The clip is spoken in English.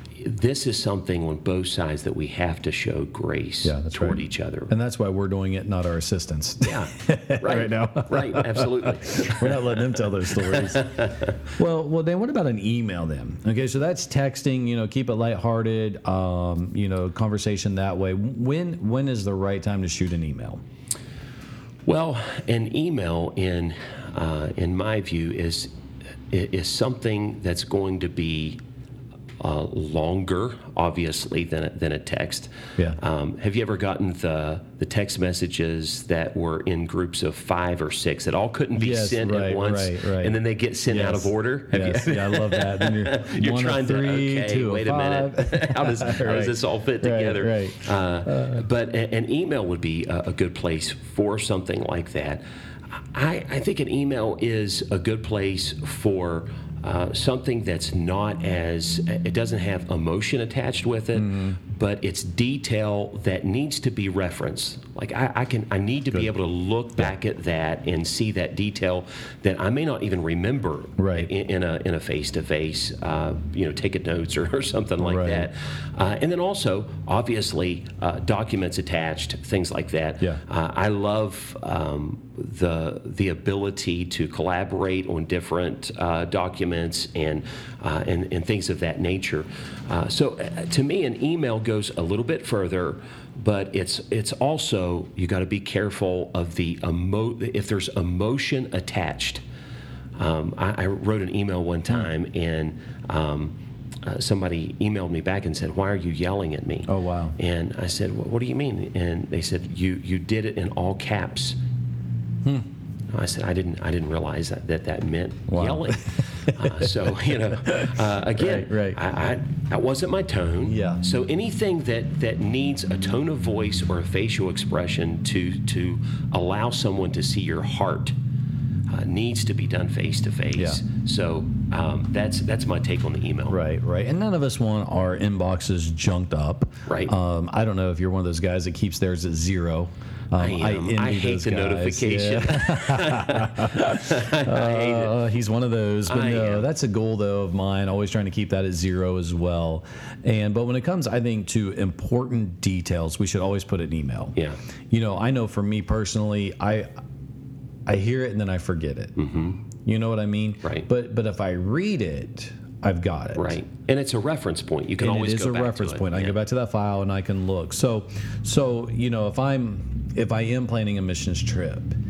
this is something on both sides that we have to show grace Yeah, that's toward right. each other. and that's why we're doing it not our assistants yeah, right. now. right, absolutely. We're not letting them tell their stories. well, well, Dan, what about an email then? Okay, so that's texting. You know, keep it lighthearted. Um, you know, conversation that way. When when is the right time to shoot an email? Well, an email, in uh, in my view, is is something that's going to be uh, longer, obviously, than a, than a text. Yeah. Um, have you ever gotten the the text messages that were in groups of five or six that all couldn't be Yes, sent right, at once, right, right. and then they get sent out of Yes. order? Have you- Yes, yeah, I love that. Then you're You're one of trying three, to okay, two of wait a five. minute. how does how Right. does this all fit Right, together? right. Uh, but a- an email would be a, a good place for something like that. I, I think an email is a good place for uh, something that's not as, it doesn't have emotion attached with it, Mm-hmm. but it's detail that needs to be referenced. Like I, I can, I need to be able to look back at that and see that detail that I may not even remember Right. in, in a in a face to face, you know, ticket notes or, or something like Right. that. Uh, and then also, obviously, uh, documents attached, things like that. Yeah. Uh, I love um, the the ability to collaborate on different uh, documents and, uh, and and things of that nature. Uh, so, uh, to me, an email goes a little bit further. But it's it's also you got to be careful of the emo- if there's emotion attached. Um, I, I wrote an email one time, and um, uh, somebody emailed me back and said, "Why are you yelling at me?" Oh, wow. And I said, "Wh- "What do you mean?" And they said, "You you did it in all caps." Hmm. I said, "I didn't I didn't realize that that, that meant Wow. yelling." uh, so you know, uh, again, Right, right. I, I, that wasn't my tone. Yeah. So anything that that needs a tone of voice or a facial expression to to allow someone to see your heart uh, needs to be done face to Yeah. face. So um, that's that's my take on the email. Right, right. And none of us want our inboxes junked up. Right. Um, I don't know if you're one of those guys that keeps theirs at zero. Um, I, am. I, envy hate those the guys. notification. Yeah. I hate it. Uh, he's one of those. But I no, am. that's a goal though of mine. Always trying to keep that at zero as well. And but when it comes, I think to important details, we should always put it in email. Yeah. You know, I know for me personally, I I hear it and then I forget it. Mm-hmm. You know what I mean? Right. But but if I read it, I've got it. Right. And it's a reference point. You can and it always is go a back to reference it. point. I Yeah. can go back to that file and I can look. So, so you know, if I'm if I am planning a missions trip,